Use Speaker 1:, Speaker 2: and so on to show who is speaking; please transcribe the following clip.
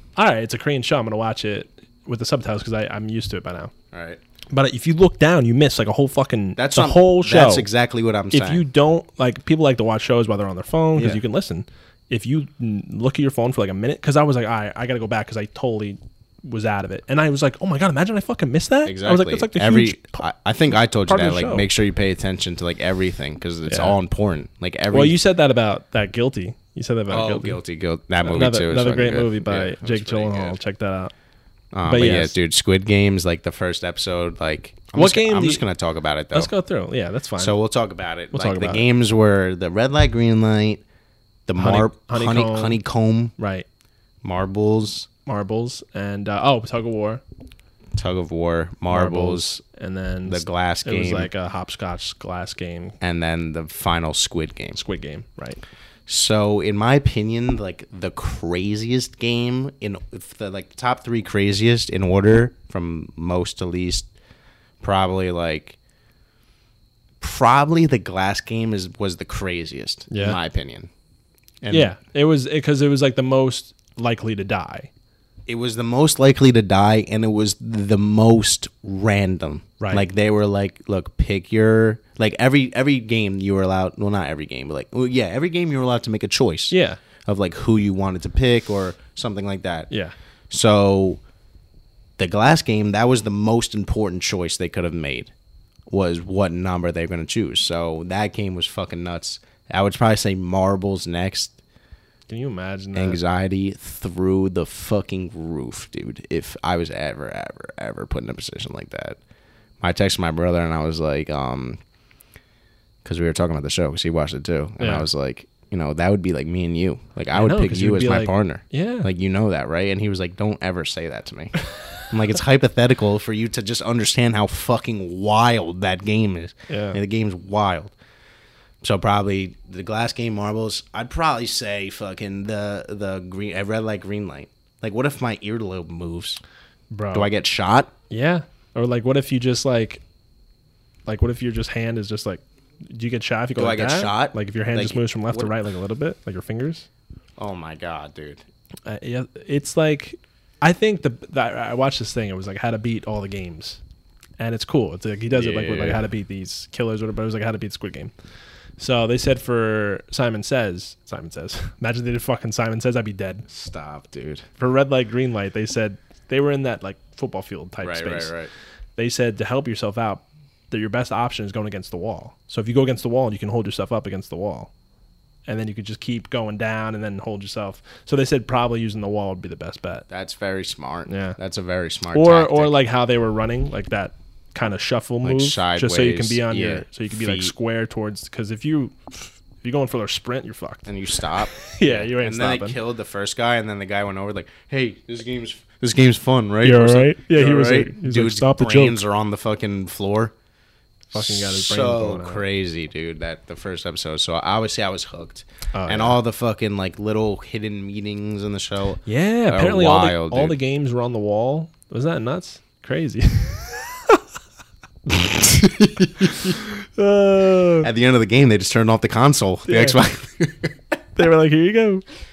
Speaker 1: all right, it's a Korean show. I'm gonna watch it with the subtitles because I'm used to it by now.
Speaker 2: All right,
Speaker 1: But if you look down, you miss like a whole fucking
Speaker 2: that's
Speaker 1: the
Speaker 2: what I'm-
Speaker 1: whole show.
Speaker 2: That's exactly what I'm
Speaker 1: if
Speaker 2: saying.
Speaker 1: you don't like, people like to watch shows while they're on their phone because
Speaker 2: Yeah.
Speaker 1: you can listen. If you n- look at your phone for like a minute, because I was like, all right, I gotta go back because I totally was out of it, and I was like, oh my god, imagine I fucking missed that.
Speaker 2: exactly.
Speaker 1: I was like, that's like the
Speaker 2: every.
Speaker 1: huge.
Speaker 2: I, I think I told you
Speaker 1: part of
Speaker 2: that.
Speaker 1: the
Speaker 2: Like,
Speaker 1: show.
Speaker 2: make sure you pay attention to like everything because it's
Speaker 1: Yeah.
Speaker 2: all important. Like every.
Speaker 1: Well, you said that about that guilty. You said that about
Speaker 2: oh,
Speaker 1: guilty.
Speaker 2: guilty, guilty. That movie
Speaker 1: another,
Speaker 2: too. is
Speaker 1: another
Speaker 2: fucking
Speaker 1: great
Speaker 2: good.
Speaker 1: movie by
Speaker 2: Yeah, that was
Speaker 1: Jake
Speaker 2: pretty
Speaker 1: Gyllenhaal.
Speaker 2: good.
Speaker 1: Check that out.
Speaker 2: Um,
Speaker 1: But
Speaker 2: but,
Speaker 1: yes.
Speaker 2: yeah, dude, Squid Games, like the first episode, like I'm
Speaker 1: What
Speaker 2: just gonna-
Speaker 1: game
Speaker 2: I'm
Speaker 1: do
Speaker 2: just
Speaker 1: you-
Speaker 2: gonna talk about it though.
Speaker 1: Let's go through. Oh. Yeah, that's fine.
Speaker 2: So we'll talk about it. like
Speaker 1: talk
Speaker 2: the
Speaker 1: about it.
Speaker 2: games were the red light, green light, the
Speaker 1: Honey-
Speaker 2: mar- honeycomb.
Speaker 1: honeycomb.
Speaker 2: honeycomb,
Speaker 1: right,
Speaker 2: marbles,
Speaker 1: marbles and uh, oh, tug of war,
Speaker 2: tug of war, marbles,
Speaker 1: and then
Speaker 2: The glass
Speaker 1: It was
Speaker 2: game.
Speaker 1: like a hopscotch glass game,
Speaker 2: and then the final squid game.
Speaker 1: squid game, right?
Speaker 2: So, in my opinion, like the craziest game in if the like top three craziest in order from most to least, probably like probably the glass game is was the craziest
Speaker 1: Yeah.
Speaker 2: in my opinion. And
Speaker 1: yeah, it was because it, was like the most likely to die.
Speaker 2: it was the most likely to die and it was the most random
Speaker 1: Right.
Speaker 2: like they were like look pick your like every every game you were allowed well not every game but like well, yeah every game you were allowed to make a choice
Speaker 1: Yeah,
Speaker 2: of like who you wanted to pick or something like that
Speaker 1: yeah,
Speaker 2: so the glass game that was the most important choice they could have made was what number they were going to choose so that game was fucking nuts i would probably say marbles next
Speaker 1: can you imagine that?
Speaker 2: anxiety through the fucking roof, dude. If I was ever, ever, ever put in a position like that, I texted my brother and I was like, um, because we were talking about the show because he watched it too, and
Speaker 1: Yeah.
Speaker 2: I was like, you you know, that would be like me and you. Like I
Speaker 1: I
Speaker 2: would
Speaker 1: know,
Speaker 2: pick
Speaker 1: 'cause
Speaker 2: you
Speaker 1: you'd
Speaker 2: as
Speaker 1: be
Speaker 2: my
Speaker 1: like-
Speaker 2: partner.
Speaker 1: Yeah.
Speaker 2: Like you know that, right? And he was like, "Don't ever say that to me." I'm like, "It's hypothetical for you to just understand how fucking wild that game is."
Speaker 1: Yeah.
Speaker 2: And the game's wild. So probably the glass game marbles. I'd probably say fucking the the green uh, red light green light. Like what if my earlobe moves?
Speaker 1: bro.
Speaker 2: Do I get shot?
Speaker 1: Yeah. Or like, what if you just like, like, what if your just hand is just like, do you get shot if you go
Speaker 2: Do I
Speaker 1: like
Speaker 2: get
Speaker 1: that?
Speaker 2: shot?
Speaker 1: Like if your hand
Speaker 2: Like,
Speaker 1: just moves from left to
Speaker 2: what-
Speaker 1: right like a little bit, like your fingers.
Speaker 2: Oh my god, dude.
Speaker 1: Uh, yeah, it's like, I think the, the I watched this thing. It was like how to beat all the games, and it's cool. It's like he does it like with like
Speaker 2: Yeah.
Speaker 1: how to beat these killers or whatever. But it was like how to beat Squid Game. So they said for Simon Says, Simon Says. Imagine they did fucking Simon Says, I'd be dead.
Speaker 2: Stop, dude.
Speaker 1: For red light, green light, they said they were in that like football field type
Speaker 2: Right,
Speaker 1: space
Speaker 2: right, right.
Speaker 1: they said to help yourself out that your best option is going against the wall. So if you go against the wall and you can hold yourself up against the wall, and then you could just keep going down and then hold yourself. So they said probably using the wall would be the best bet.
Speaker 2: That's very smart.
Speaker 1: Yeah.
Speaker 2: That's a very smart
Speaker 1: Or
Speaker 2: tactic.
Speaker 1: or like how they were running, like that kind of shuffle move, just so you can
Speaker 2: sideways,
Speaker 1: be on
Speaker 2: yeah,
Speaker 1: your so you can be like
Speaker 2: feet.
Speaker 1: square towards. Because if you if you're going for their sprint, you're fucked.
Speaker 2: and you stop.
Speaker 1: Yeah, you ain't
Speaker 2: and then I
Speaker 1: stopping.
Speaker 2: killed the first guy, and then the guy went over like, "Hey, this game's this game's fun, right?"
Speaker 1: You're
Speaker 2: I was like,
Speaker 1: alright? Yeah, he
Speaker 2: "You're
Speaker 1: was like-
Speaker 2: alright?"
Speaker 1: he was like,
Speaker 2: Dude's
Speaker 1: "Stop the joke."
Speaker 2: brains are on the fucking floor.
Speaker 1: Fucking got his brains
Speaker 2: so
Speaker 1: blown out.
Speaker 2: crazy, dude. That the first episode. So obviously I was hooked,
Speaker 1: Oh,
Speaker 2: and
Speaker 1: yeah.
Speaker 2: all the fucking like little hidden meetings in the show.
Speaker 1: Yeah,
Speaker 2: are
Speaker 1: apparently all, the,
Speaker 2: wild,
Speaker 1: all the
Speaker 2: dude.
Speaker 1: games were on the wall. Was that nuts? Crazy. Uh,
Speaker 2: At the end of the game, they just turned off the console, the
Speaker 1: Yeah.
Speaker 2: Xbox.
Speaker 1: they were like, "Here you go."